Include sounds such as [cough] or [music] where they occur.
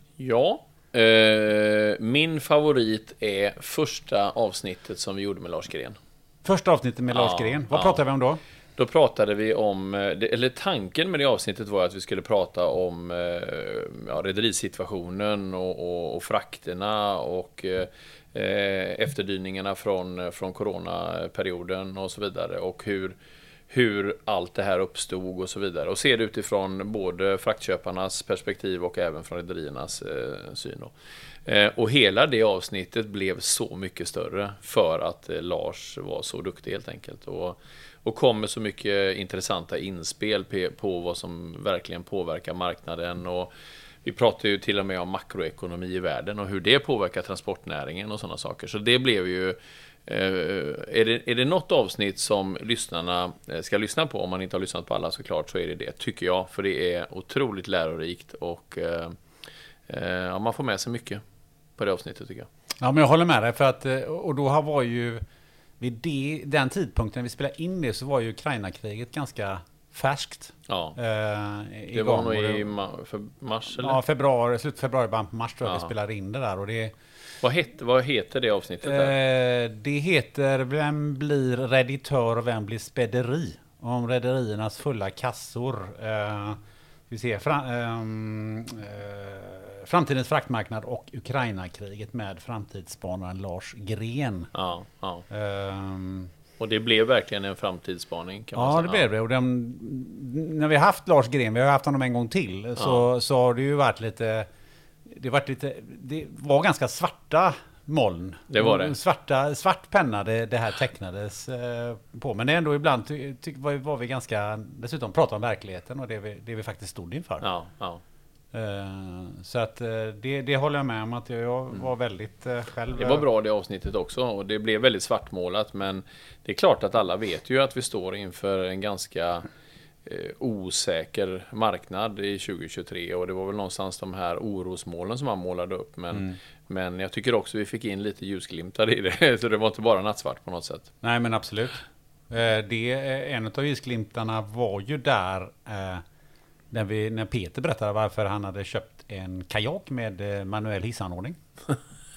Ja. Eh, min favorit är första avsnittet som vi gjorde med Lars Gren. Första avsnittet med Lars Ja, Gren, vad ja. pratar vi om då? Då pratade vi om, eh, det- eller tanken med det avsnittet var att vi skulle prata om eh, ja, rederisituationen och, och, och frakterna och eh, eh, efterdyningarna från, från coronaperioden och så vidare. Och hur, hur allt det här uppstod och så vidare. Och se det utifrån både fraktköparnas perspektiv och även från rederiernas eh, syn. Då. Eh, och hela det avsnittet blev så mycket större för att eh, Lars var så duktig helt enkelt. Och, och kom med så mycket intressanta inspel pe- på vad som verkligen påverkar marknaden. Och vi pratar ju till och med om makroekonomi i världen och hur det påverkar transportnäringen och sådana saker. Så det blev ju... eh, Är det, är det något avsnitt som lyssnarna eh, ska lyssna på, om man inte har lyssnat på alla såklart, så är det det, tycker jag. För det är otroligt lärorikt och eh, eh, ja, man får med sig mycket på det avsnittet tycker jag. Ja, men jag håller med dig. För att, eh, och då här var ju, vid det, den tidpunkten vi spelade in det så var ju Ukraina-kriget ganska färskt. Ja, eh, det igång. var nog Och det- i ma- för mars eller? Ja, februari, slut februari, början på mars tror jag vi Ja. spelade in det där. Och det, Vad, het, vad heter det avsnittet? där? eh, det heter Vem blir redditör och vem blir spederi? Om rederiernas fulla kassor. Eh, vi ser, fra, ehm, eh, framtidens fraktmarknad och Ukraina-kriget med framtidsspanaren Lars Gren. Ja, ja. Ehm, Och det blev verkligen en framtidsspaning. Kan man Ja, säga. det blev det. Och den, när vi har haft Lars Gren, vi har haft honom en gång till, så, så har det ju varit lite... Det, har varit lite, det var ganska svarta moln. Det var det. Svarta, svart penna det, det här tecknades eh, på. Men det är ändå ibland ty, ty, var, var vi ganska... Dessutom pratade om verkligheten och det vi, det vi faktiskt stod inför. Ja, ja. Eh, så att eh, det, det håller jag med om att jag, jag var väldigt eh, själv... Det var bra det avsnittet också och det blev väldigt svartmålat men det är klart att alla vet ju att vi står inför en ganska eh, osäker marknad i 2023 och det var väl någonstans de här orosmålen som han målade upp men, men jag tycker också vi fick in lite ljusglimtar i det [laughs] så det var inte bara nattsvart på något sätt. Nej, men absolut. Eh, Det, eh, en av ljusglimtarna var ju där eh, när, vi, när Peter berättade varför han hade köpt en kajak med eh, manuell hissanordning. Till